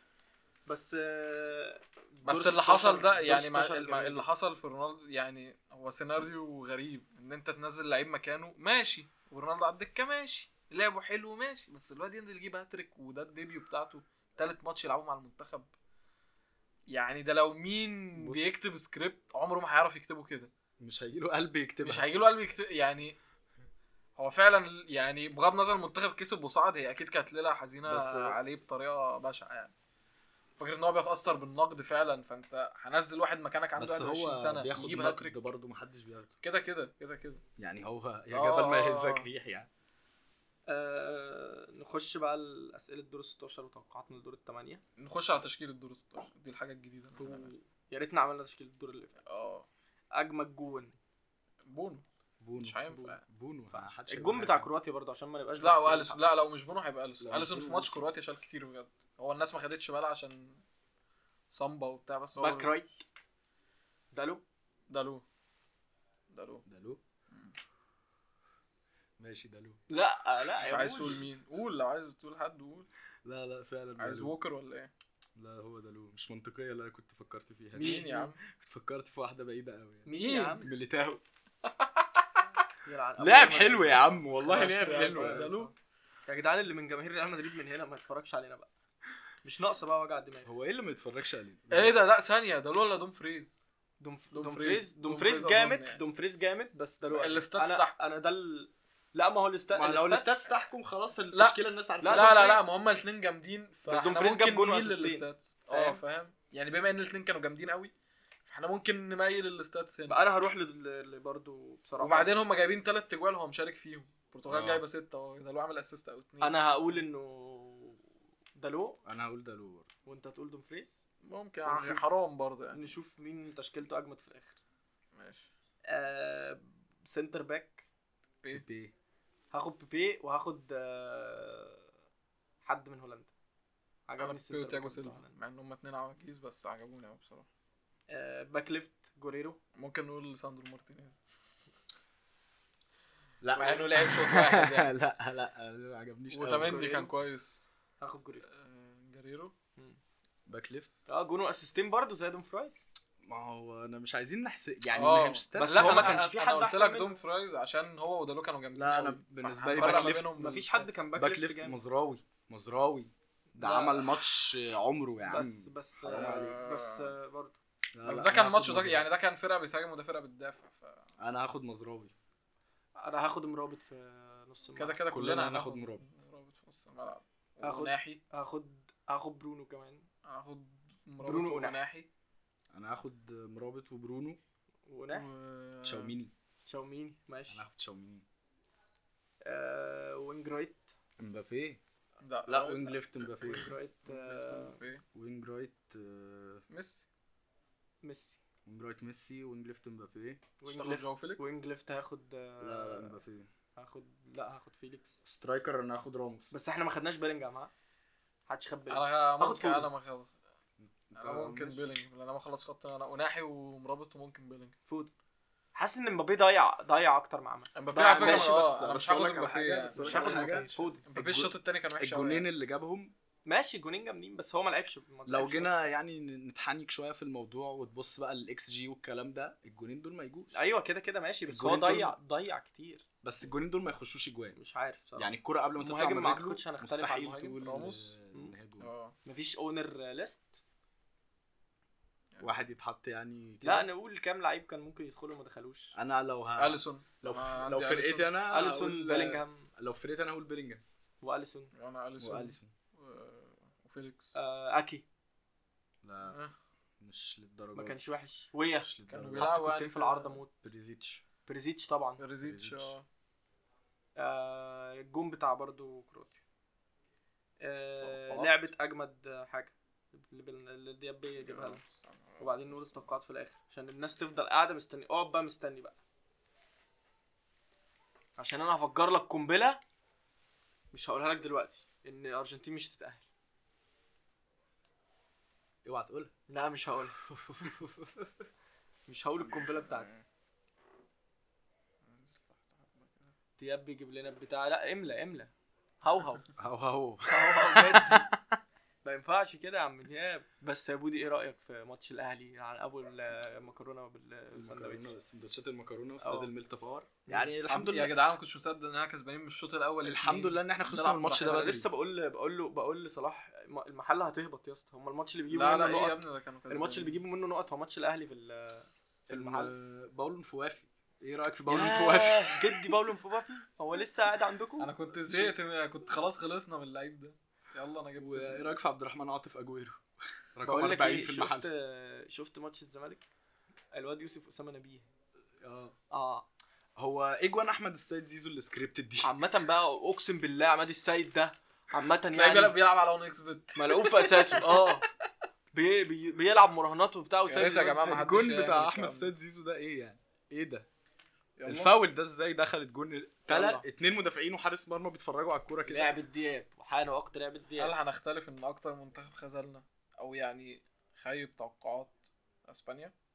بس آه، دور بس اللي 16 حصل ده دور يعني مع 16 مع جميل. اللي حصل في رونالدو يعني هو سيناريو غريب ان انت تنزل لعيب مكانه ماشي ورونالدو على الدكه ماشي لعبه حلو ماشي بس الواد ينزل يجيب هاتريك وده الديبيو بتاعته تالت ماتش يلعبه مع المنتخب يعني ده لو مين بص. بيكتب سكريبت عمره ما هيعرف يكتبه كده مش هيجي له قلب يكتبها مش هيجيله قلب يكت... يعني هو فعلا يعني بغض النظر المنتخب كسب وصعد هي اكيد كانت ليله حزينه بس- عليه بطريقه بشعه يعني فكرة ان هو بيتاثر بالنقد فعلا فانت هنزل واحد مكانك عنده بس 21 هو سنه بياخد يجيب هاتريك نقد برضه محدش بياخده كده كده كده كده يعني هو يا آه، جبل ما آه، يهزك آه. ريح يعني آه، نخش بقى لاسئله دور 16 وتوقعاتنا لدور الثمانيه نخش على تشكيل الدور 16 دي الحاجه الجديده اللي هنعملها. يا ريتنا عملنا تشكيل الدور اللي فات اه اجمد جون بونو بونو مش هينفع. بونو ما حدش الجون هيقول بتاع حاجة. كرواتيا برضه عشان ما نبقاش لا بنحسب واليسون الحق. لا لو مش بونو هيبقى اليسون لا، مش اليسون في بونو، ماتش أليسون. كرواتيا شال كتير بجد هو الناس ما خدتش بالها عشان صامبا وبتاع بس هو باك رايت دالو ده له ده له ده له ماشي ده له لا آه، لا مش يا عايز بوز. تقول مين قول لو عايز تقول حد قول لا لا فعلا ده عايز له. ووكر ولا ايه؟ لا هو ده له مش منطقيه اللي انا كنت فكرت فيها مين يا عم؟ كنت فكرت في واحده بعيده قوي يعني مين يا عم ميليتاو يلعن أبوه. لعب حلو يا عم والله بس لعب يعني حلو بقى. يا جدعان اللي من جماهير ريال مدريد من هنا ما يتفرجش علينا بقى مش ناقصه بقى وجع دماغ هو ايه اللي ما يتفرجش عليه؟ ايه ده لا ثانيه ده لولا دوم فريز دومف- دومفريز. دومفريز دومفريز دومفريز أظن جامد يعني. دومفريز جامد بس دلوقتي الستاتس انا تحكم. انا ده ال... لا ما هو الستات ما لو الستاتس تحكم خلاص التشكيله الناس عارفه لا، لا لا لا, دومفريز. ما هما الاثنين جامدين فاحنا دومفريز جاب ممكن جون نميل وأسيستين. للستاتس اه فاهم؟ فاهم يعني بما ان الاثنين كانوا جامدين قوي فاحنا ممكن نميل للستاتس هنا بقى انا هروح لل- لبرضو بصراحه وبعدين هما جايبين ثلاث اجوال هو مشارك فيهم البرتغال آه. جايبه سته اه ده لو عمل اسيست او اثنين انا هقول انه دلو انا هقول ده لو برضه. وانت تقول دومفريز ممكن هنشوف. يعني حرام برضه يعني نشوف مين تشكيلته اجمد في الاخر ماشي آه... سنتر باك بيبي هاخد بيبي وهاخد آه... حد من هولندا عجبني عجبني السنتر بيبي وتياجو باك بتاع سيلفا هولندا. مع ان هما اتنين عواجيز بس عجبوني قوي بصراحه آه... باك ليفت جوريرو ممكن نقول ساندرو مارتينيز لا مع انه لعب شوط واحد لا يعني لا ما عجبنيش قوي. وتمندي كان كويس هاخد جوريرو آه، جريرو باك ليفت اه جونو اسيستين برضو زي دومفريز ما هو انا مش عايزين نحسب يعني آه، ما هي مش بس ستاتس. لا هو ما ما كانش كانش في حد قلت أحسن لك منه. دوم فرايز عشان هو ودالو كانوا جامدين لا انا أوي. بالنسبه لي فهنفرق باك ما ليفت بينهم مفيش حد كان باك, باك ليفت جامد. مزراوي مزراوي ده لا. عمل ماتش عمره يا عم بس بس حرام عليك. آه بس آه برضو لا، بس لا، ده أنا كان هاخد ماتش ده مزراوي. يعني ده كان فرقه بتهاجم وده فرقه بتدافع ف- انا هاخد مزراوي انا هاخد مرابط في نص كده الملعب كده كلنا كلنا هناخد هناخد مرابط. مرابط في نص الملعب هاخد- وناحي هاخد هاخد برونو كمان هاخد برونو مرابط وناحي انا هاخد مرابط وبرونو وناح آه. تشاوميني تشاوميني ماشي انا هاخد تشاوميني آه وينج رايت امبابي آه، لا لا إيه؟ وينج ليفت وينج امبابي رايت آه وينج رايت آه، ميسي ميسي وينج رايت ميسي وينج ليفت امبابي وينج تاخد جواو ليفت فيليكس؟ وينج ليفت هاخد آه لا لا امبابي هاخد لا هاخد فيليكس سترايكر انا هاخد راموس بس احنا ما خدناش بيلينجهام ها محدش إيه. خد آه. بيلينجهام انا هاخد ممكن فودن. انا ما خد انا ممكن ماشي. بيلينج لان انا ما خلص خط انا وناحي ومرابط وممكن بيلينج فود حاسس ان مبابي ضيع ضيع اكتر مع عمل امبابي بقى على فكره ماشي أنا- بس أنا بس مش اقول هاخد لك على امبابي حاجه يعني. بس مش مش هاخد هاخد حاجه مبابي فود امبابي الشوط الثاني كان وحش أوي الجونين يعني. اللي جابهم ماشي الجونين جامدين بس هو ما لعبش ما لو لعبش جينا يعني نتحنك شويه في الموضوع وتبص بقى للاكس جي والكلام ده الجونين دول ما يجوش بس. ايوه كده كده ماشي بس هو الجونين دول- ضيع ضيع كتير بس الجونين دول ما يخشوش اجوان مش عارف صراحة. يعني الكره قبل ما تطلع المهاجم من ما رجله أعتقدش هنختلف على مستحيل المهاجم. آه. تقول راموس؟ ان هي جون اه مفيش اونر ليست واحد يتحط يعني كده لا نقول كام لعيب كان ممكن يدخلوا ما دخلوش انا لو ه... اليسون آه، لو أنا ف... عندي لو فرقتي انا اليسون هقول- بيلينجهام لو فرقتي انا هقول بيلينجهام واليسون انا اليسون واليسون و- وفيليكس آه اكي لا آه. مش للدرجه ما دي. كانش وحش ويا مش كانوا للدرجه دي. بيلعبوا حط كورتين يعني في العارضه موت بريزيتش بريزيتش طبعا ريزيتش اه آه الجون بتاع برضو كرواتيا آه توقعات. لعبة اجمد حاجه اللي بال- اللي ديابي يجيبها لنا وبعدين نقول التوقعات في الاخر عشان الناس تفضل قاعده مستني اقعد بقى مستني بقى عشان انا هفجر لك قنبله مش هقولها لك دلوقتي ان الارجنتين مش تتاهل اوعى تقولها لا مش هقولها مش هقول القنبله بتاعتي دياب بيجيب لنا بتاع لا املى املى هوهو هو هو هوهو جد ما ينفعش كده يا عم دياب بس يا بودي ايه رايك في ماتش الاهلي عن ابو المكرونه آه، بالساندوتش سندوتشات المكرونه واستاد أه. الميلتا باور يعني الحمد يا لله جدعان ما كنتش مصدق ان احنا كسبانين من الشوط الاول الحمد اتنين. لله ان احنا خلصنا نلعب من الماتش ده براحتنا. بدري انا لسه بقول بقول له بقول لصلاح الم- المحل هتهبط يا اسطى هم الماتش اللي بيجيبوا لا لا منه ايه يا نقط ابني ده كانوا كسبانين. الماتش اللي بيجيبوا منه نقط هو ماتش الاهلي في ال- في المحل الم- باولو مفوافي ايه رايك في باولو مفوافي ياه، جدي باولو مفوافي هو لسه قاعد عندكم انا كنت زهقت من- كنت خلاص خلصنا من اللعيب ده يلا انا جبت وايه رايك في عبد الرحمن عاطف اجويرو رقم بقول لك 40 ايه في شفت المحل شفت ماتش الزمالك الواد يوسف اسامه نبيه اه اه هو ايه جوان احمد السيد زيزو السكريبتد دي عامة بقى اقسم بالله عماد السيد ده عامة تلاقيه بيلعب- يعني بيلعب على اون اكس بت ملعوب في اساسه اه بي بي بيلعب مراهنات وبتاع وسايب ريت يا الواد- جماعة ما حدش الجون يعمل بتاع الكلام احمد ده. السيد زيزو ده ايه يعني ايه ده يلا. الفاول ده ازاي دخلت جون يلا. تلات اتنين مدافعين وحارس مرمى بيتفرجوا على الكوره كده لعب الدياب وحان وقت لعب هل الدياب هنختلف ان اكتر منتخب خذلنا او يعني خيب توقعات اسبانيا